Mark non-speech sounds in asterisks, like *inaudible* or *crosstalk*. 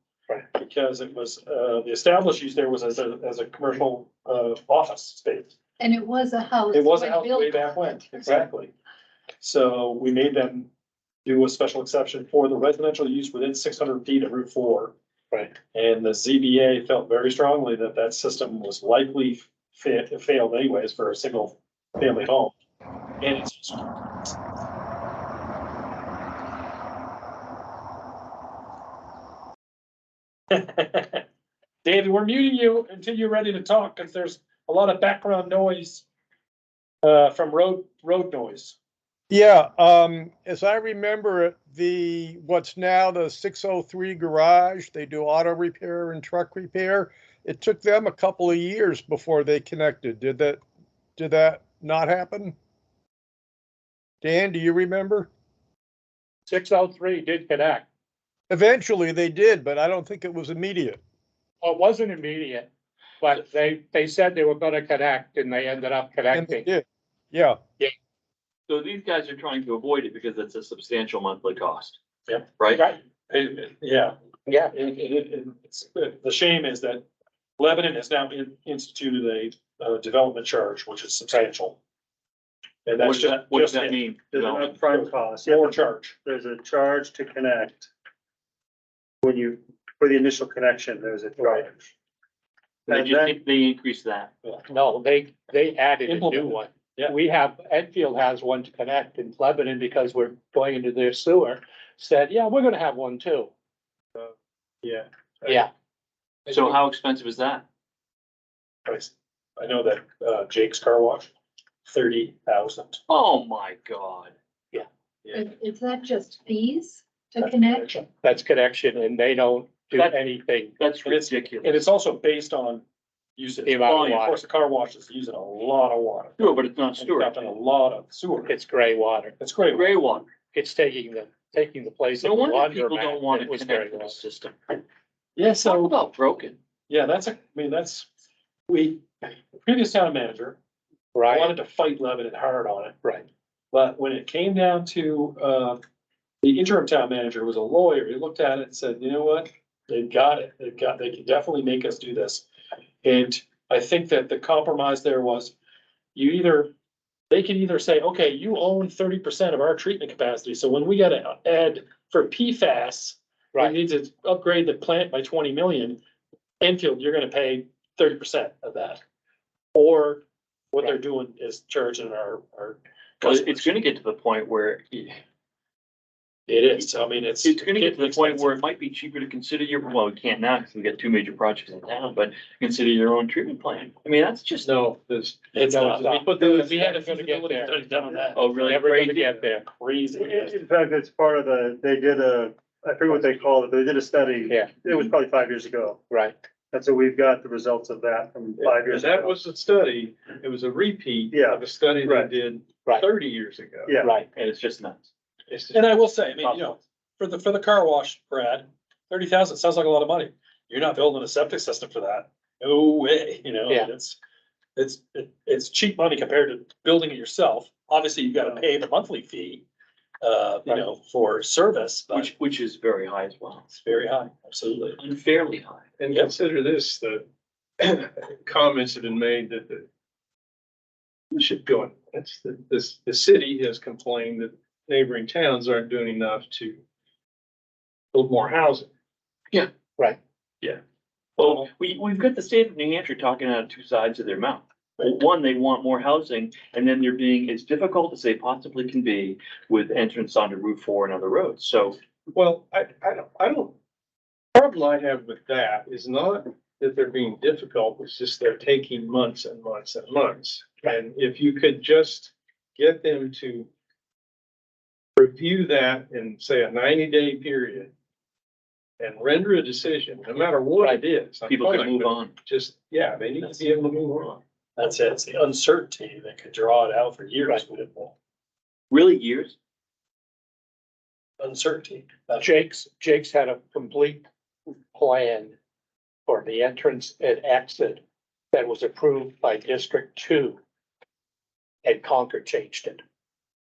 Right. Because it was, uh, the established use there was as a, as a commercial, uh, office space. And it was a house. It was a when house way built. back when, exactly. So we made them do a special exception for the residential use within six hundred feet of Route four. Right. And the ZBA felt very strongly that that system was likely fa- failed anyways for a single family home. And it's, *laughs* David, we're muting you until you're ready to talk, because there's a lot of background noise uh, from road, road noise. Yeah, um, as I remember it, the, what's now the six oh three garage, they do auto repair and truck repair. It took them a couple of years before they connected. Did that, did that not happen? Dan, do you remember? Six oh three did connect. Eventually they did, but I don't think it was immediate. Well, it wasn't immediate, but they, they said they were gonna connect and they ended up And they connecting. did. Yeah, So these guys are trying to avoid it because it's a substantial monthly cost. Yeah. Right? Right. It- it- Yeah, Yeah. it- it- it- it's- the shame is that Lebanon has now in- instituted a, uh development charge, which is substantial. And What that's does that, just, what does just that it. mean? There's an No. upfront cost. yeah. more charge. There's a charge to connect. When you, for the initial connection, there's a charge. They And then- just, they increase that. No, they, they added a new Implemented. one. Yeah. We have, Enfield has one to connect in Lebanon because we're going into their sewer, said, yeah, we're gonna have one too. Yeah. Yeah. So how expensive is that? I know that uh, Jake's Car Wash, thirty thousand. Oh, my God. Is is that just fees to connect? That's connection and they don't do That- anything. That's And ridiculous. it's also based on usage. The amount of Volume. Of water. course, the car wash is using a lot of water. Sure, but it's not And you're storage. dumping a lot of sewer. It's gray water. It's great. Gray water. It's taking the, taking the place of No the wonder people don't laundromat want that to was gray connect to the water. system. Yeah, Talk so, about broken. yeah, that's, a. I mean, that's, we, the previous town manager Right, wanted to fight Lebanon hard on it, right. but when it came down to, uh, the interim town manager was a lawyer, he looked at it and said, you know what? They've got it, they've got, they can definitely make us do this. And I think that the compromise there was, you either, they can either say, okay, you own thirty percent of our treatment capacity, so when we gotta add for PFAS, we Right. need to upgrade the plant by twenty million. Enfield, you're gonna pay thirty percent of that. Or what they're doing is charging our, our Well, customers. It's gonna get to the point where, It is, I mean, it's. it's gonna get to the point where it might be cheaper to consider your, well, we can't now because we got two major projects in town, but consider your own treatment plan. I mean, that's just, No, there's. It's No, not, it's not. we put the, It's we had a never gonna get feasibility there. study done on that. oh, really? Never gonna crazy. get there. Crazy. In in fact, it's part of the, they did a, I forget what they called it, but they did a study. Yeah. It was probably five years ago. Right. And so we've got the results of that from five years. That ago. was a study, it was a repeat Yeah. of a study they Right. did Right. thirty years ago. Yeah. Right. And it's just nuts. It's just- And I will say, I mean, you know, for the, for the car wash, Brad, thirty thousand sounds like a lot of money. You're not building a septic system for that. No way, *laughs* you know, Yeah. and it's, it's, it- it's cheap money compared to building it yourself. Obviously, you gotta pay the monthly fee, uh, you Right. know, for service, Which, which which is very high as well, it's very high, absolutely. unfairly high. And Yep. consider this, the *clears throat* comments have been made that the we should go, on. it's the, this, the city has complained that neighboring towns aren't doing enough to build more housing. Well, we, we've got the state of New Hampshire talking out of two sides of their mouth. One, they want more housing, and then they're being as difficult as they possibly can be with entrance onto Route Four and other roads, so. Well, I, I don't, I don't, problem I have with that is not that they're being difficult, it's just they're taking months and months and months. And if you could just get them to review that in, say, a ninety-day period and render a decision, no matter what it is. I'm People can fine move with on. Just, yeah, they need to be able to move on. That's it. It's the uncertainty that could draw it out for years. with it. Really, years? Uncertainty. That's Jake's, Jake's had a complete plan for the entrance and exit that was approved by District Two. And Concord changed it.